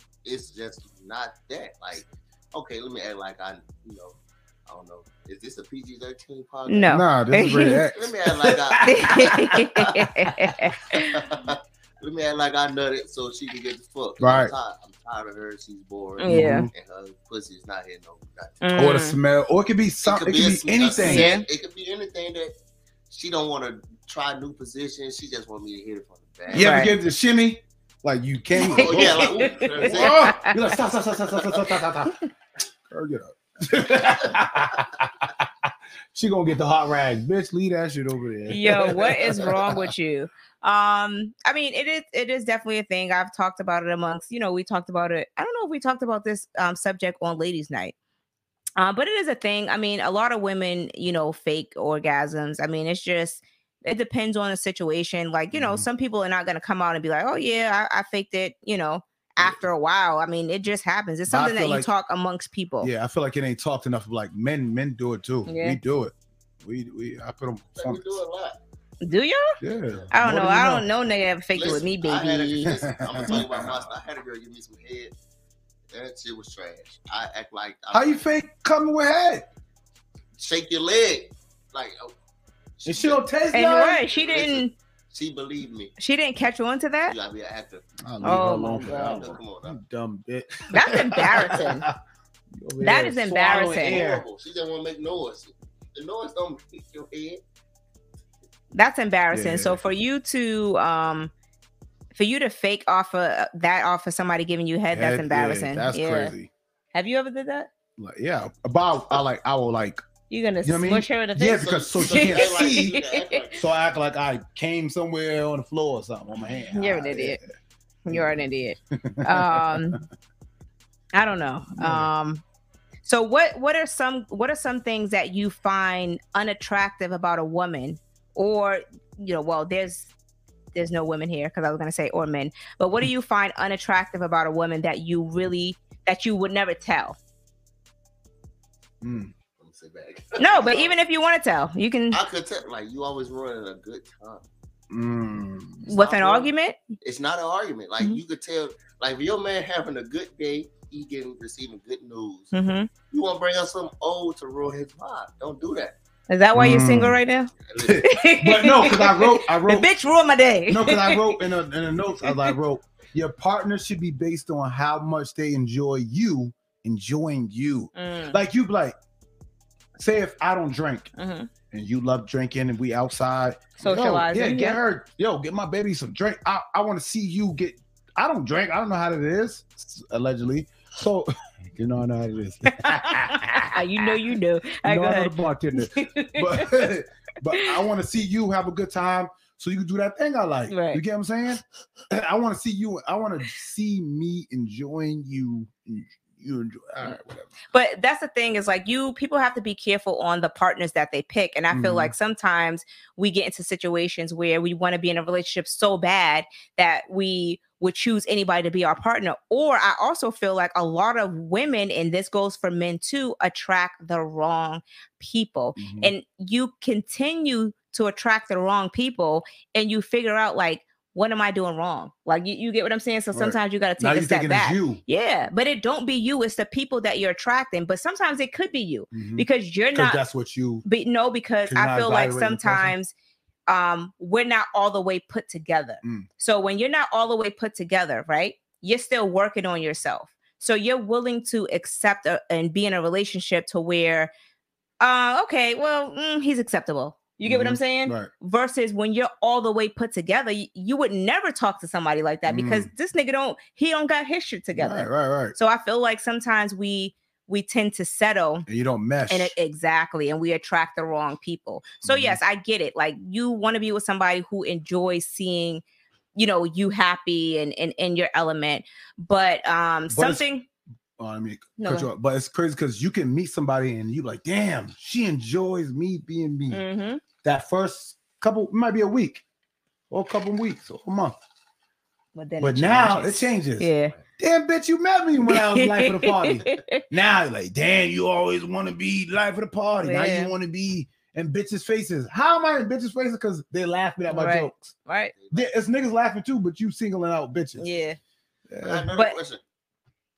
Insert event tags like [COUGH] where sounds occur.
It's just not that. Like, okay, let me act like I, you know, I don't know. Is this a PG thirteen podcast? No. [LAUGHS] Nah, this is rated X. Let me [LAUGHS] act like I. yeah, [LAUGHS] let me act like I nutted so she can get the fuck. Right. Mm-hmm. I'm tired. I'm tired of her. She's bored. Yeah. And her pussy's not hitting no. Nothing. [LAUGHS] Mm. Or the smell, or it could be something. It could be, a- a anything. scent. It could be anything that she don't want to try new positions. She just want me to hit it from the back. You ever Right. give the shimmy? Like you came. [LAUGHS] Oh, yeah, like, ooh, [LAUGHS] you know what I'm saying? oh, you're like stop, stop, stop, stop, stop, stop, stop, stop, stop. Girl, get up. she gonna get the hot rag, bitch. Leave that shit over there. [LAUGHS] Yo, what is wrong with you? Um, I mean, it is it is definitely a thing. I've talked about it amongst, you know, we talked about it. I don't know if we talked about this um subject on ladies' night. Um, but it is a thing. I mean, a lot of women, you know, fake orgasms. I mean, it's just it depends on the situation. Like, you know, Mhm. some people are not gonna come out and be like, Oh yeah, I, I faked it, you know, after a while. I mean, it just happens. It's But I something that feel you like- talk amongst people. Yeah, I feel like it ain't talked enough. Like men, men do it too. Yeah. We do it. We we I put them. Like, we do a lot. Do y'all? I Yeah. don't More know. than I don't you know nigga ever faked it with me, Listen, I had a, baby. [LAUGHS] listen, I'm gonna tell you about myself. I had a girl give me some head. That shit was trash. I act like I How you fake coming with head? shake your leg. Like oh, And she don't taste And nothing. what? She didn't she believed me. she didn't catch on to that. You gotta be an actor. I'll leave her Oh alone my for God. that one. Come on now. You dumb bitch. That's [LAUGHS] embarrassing. You That over there is swallowing embarrassing. air. Horrible. She didn't want to make noise. The noise don't hit your head. That's embarrassing. Yeah. So for you to um for you to fake off of uh, that off of somebody giving you head, Head, that's embarrassing. Yeah, Yeah, that's crazy. Have you ever did that? Like, yeah, about I like I will like You're gonna You know what I mean? smush her in the face. Yeah, because so she can't act [LAUGHS] like- see. you gotta act like- so I act like I came somewhere on the floor or something on my hand. You're an [LAUGHS] Ah, [LAUGHS] idiot. You're an idiot. Um I don't know. [LAUGHS] Yeah. Um so what what are some what are some things that you find unattractive about a woman or you know well there's there's no women here because I was gonna say or men but what do you find unattractive about a woman that you really that you would never tell Mm. Let me sit back. no but even if you want to tell you can I could tell, like you always ruining a good time. Mm. [LAUGHS] with an Stop it. argument It's not an argument. Like Mhm. you could tell, like if your man having a good day, he getting receiving good news. hmm You want to bring up some old to ruin his vibe? Don't do that. is that why you're single Mm. right now Listen, [LAUGHS] But no, [LAUGHS] because I wrote, I the wrote, bitch ruined my day no, [LAUGHS] because I wrote in a, in a notes, I, I wrote, your partner should be based on how much they enjoy you enjoying you. Mm, Like you, like, say if I don't drink mhm. and you love drinking and we outside, Yo, socializing yeah, get yeah. her. Yo, get my baby some drink. I, I want to see you get. I don't drink. I don't know how it is allegedly. So [LAUGHS] you know I know how [LAUGHS] it is. Ah, [LAUGHS] you know you do. All right, go I know I know the ahead. bartender. But [LAUGHS] but I want to see you have a good time so you can do that thing I like. Right. You get what I'm saying? [CLEARS THROAT] I want to see you. I want to see me enjoying you. You enjoy. All right, whatever. [LAUGHS] but that's the thing is like you people have to be careful on the partners that they pick and i feel Mhm. like sometimes we get into situations where we want to be in a relationship so bad that we would choose anybody to be our partner or i also feel like a lot of women and this goes for men too attract the wrong people Mhm. and you continue to attract the wrong people and you figure out like what am i doing wrong like you, you get what i'm saying so Right. sometimes you got to now take you're a step thinking back it's you. yeah, but it don't be you. It's the people that you're attracting. But sometimes it could be you Mhm. because you're Because not. that's what you. But no, because 'cause you're I not feel like evaluating the person. sometimes um we're not all the way put together. Mm. So when you're not all the way put together, right? You're still working on yourself. So you're willing to accept a, and be in a relationship to where, uh, okay, well, mm, he's acceptable. You get what I'm Mhm. saying? Right. versus when you're all the way put together you, you would never talk to somebody like that because this nigga don't he don't got his shit together Mm. Right. Right. Right. so i feel like sometimes we we tend to settle And you don't mesh. and it, exactly and we attract the wrong people so Mhm. yes i get it like you want to be with somebody who enjoys seeing you know you happy and and in your element but um But it's- something Oh, I mean, No, cut go you off. but it's crazy because you can meet somebody and you like, damn, she enjoys me being me. Mhm. That first couple it might be a week or a couple weeks or a month, but then but [LAUGHS] now changes. it changes. yeah Damn, bitch, you met me when I was life [LAUGHS] of the party. Now, you're like, damn, you always want to be life of the party. Now Yeah. you want to be in bitches' faces. How am I in bitches' faces? Because they laughing at my Right. jokes. right There- It's niggas laughing too, but you singling out bitches. yeah I got Yeah. [LAUGHS] another But- question.